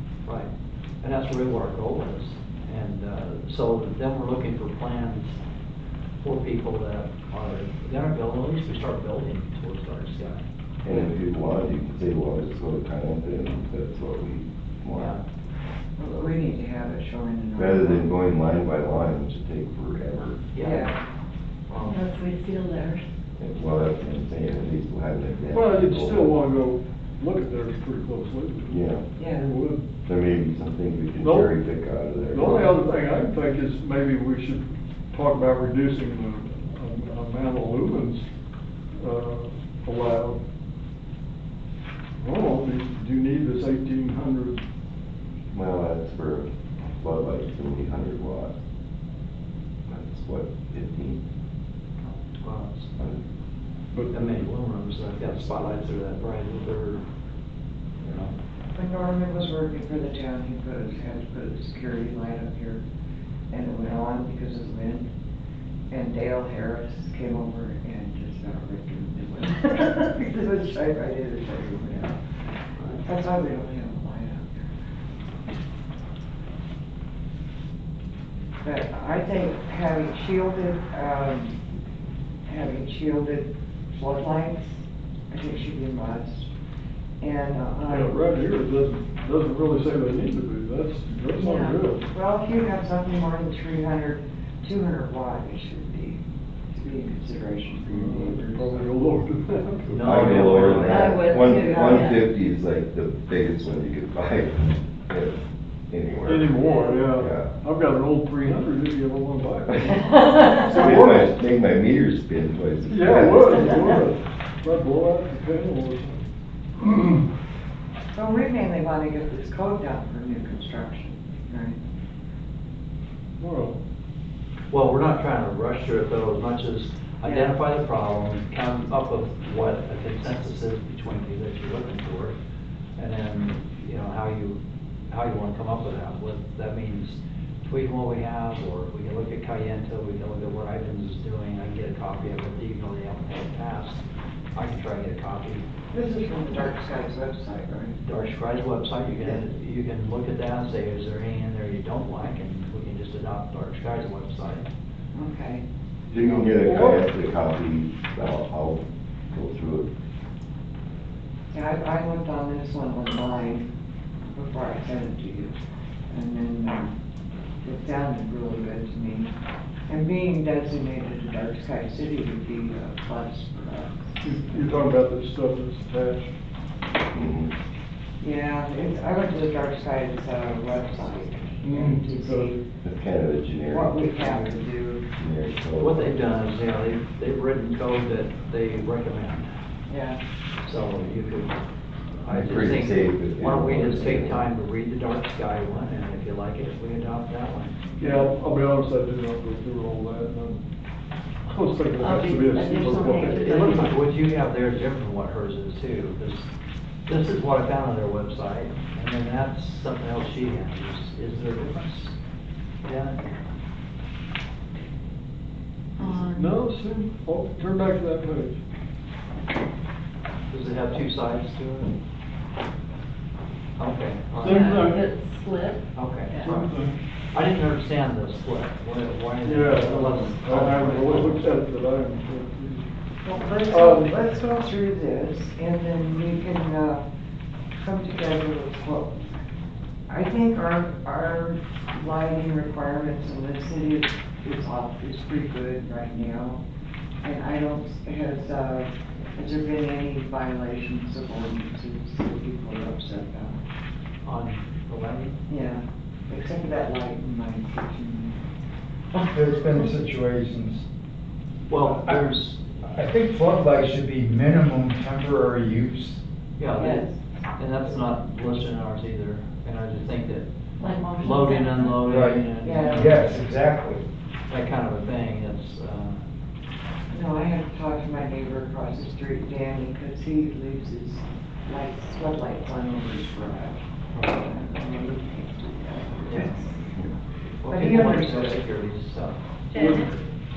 Right, and that's really what our goal is. And uh, so then we're looking for plans for people that are, that are building, at least we start building towards dark sky. And if you want, you can say, well, just go to Conant, and that's what we want. Well, We need to have it shown in. our- Rather than going line by line, which would take forever. Yeah. Um, Unless we feel theirs. And, Well, that's what I'm saying, at least we'll have that. data. Well, you'd still wanna go look at theirs pretty closely. Yeah, Yeah, You would. there may be some things we can Nope. cherry pick out of there. The only other thing I can think is maybe we should talk about reducing the um, amount of lumens uh, allowed. Well, do you need this eighteen hundred? Well, that's for floodlights, only hundred watts. That's what, fifteen? well, it's- But The many loom rooms that have got spotlights that are that bright, that they're, you know, when Norman was working for the town, he put his, had to put a security light up here, and it went on because of the wind. And Dale Harris came over and just about ripped him. It went- it was right, right in the shade, went out. That's why we don't have a light out there. But I think having shielded, um, having shielded floodlights, I think should be a must. And, uh, Yeah, right here, it doesn't, doesn't really say they need to be, that's, that's yeah. not good. Well, if you have something more than 300, 200 watt, it should be, to be in consideration for your neighbors. Probably a lower than that. No. I'd be lower than I that. would One, too, yeah. one fifty is like the biggest one you could buy if anywhere. Anymore, Yeah. yeah. I've got an old three hundred, if you ever wanna buy it. So make my, make my meter spin twice. as Yeah, it fast. would, it would. Might blow out the panel or something. So we mainly want to get this code down for new construction, right? Well, Well, we're not trying to rush through it though, as much as identify the problem, come up with what a consensus is between you that you're looking for, and then, you know, how you, how you wanna come up with that, what, that means tweaking what we have, or we can look at Cayenta, we can look at what Ivans is doing, I can get a copy of it, even though they haven't had it passed, I can try and get a copy. This is from the Dark Skies website, right? Dark Sky's website, you can, you can look at that and say, is there any in there you don't like, and we can just adopt Dark Sky's website. Okay. If you can get a copy, copy, I'll, I'll go through it. Yeah, I, I looked on this one online before I sent it to you, and then, um, it sounded really good to me. And being designated a dark sky city would be a plus for us. you- you're talking about the stuff that's attached. Mhm. Yeah, it, I went to the dark sky's, uh, website and to see It's kind of a generic. what we have to do, generic Well, code. What they've done is, you know, they've, they've written code that they recommend, yeah. so you could, I It's just pretty safe think, if why don't we you- just take time to read the dark sky one, and if you like it, we adopt that one. Yeah, I'll I'll be honest, I did not go through all that, and I'm- I was thinking it has to be a I'll be- super I'll do It book. something. it looks like what you have there is different from what hers is too, this, this is what I found on their website, and then that's something else she has, is is there a difference? Yeah, Um, No, see, oh, turn back to that page. does it have two sides to it? Okay, all Same right, yeah, thing. It's split. okay. Yeah. all right. I didn't understand this split, why, why is it? Yeah, I haven't really looked at it, but I'm. Well, let's, Um, let's go through this, and then we can, uh, come together with what, I think our, our lighting requirements in the city is, is off, is pretty good right now. And I don't, has, uh, has there been any violations of ordinances that people are upset about? On the levy? Yeah, except for that light in my kitchen. There's been situations, Well, there's, I think floodlights should be minimum temporary use. yeah, Yes. that- and that's not listed in ours either, and I just think that Like motion. loading, sensor. unloading, Right. and Yeah. Yes, exactly. that kind of a thing, it's, uh, No, I had to talk to my neighbor across the street, Danny, because he leaves his lights, floodlights on over his garage. yeah. Well, But he people want social understood. security stuff. Janet?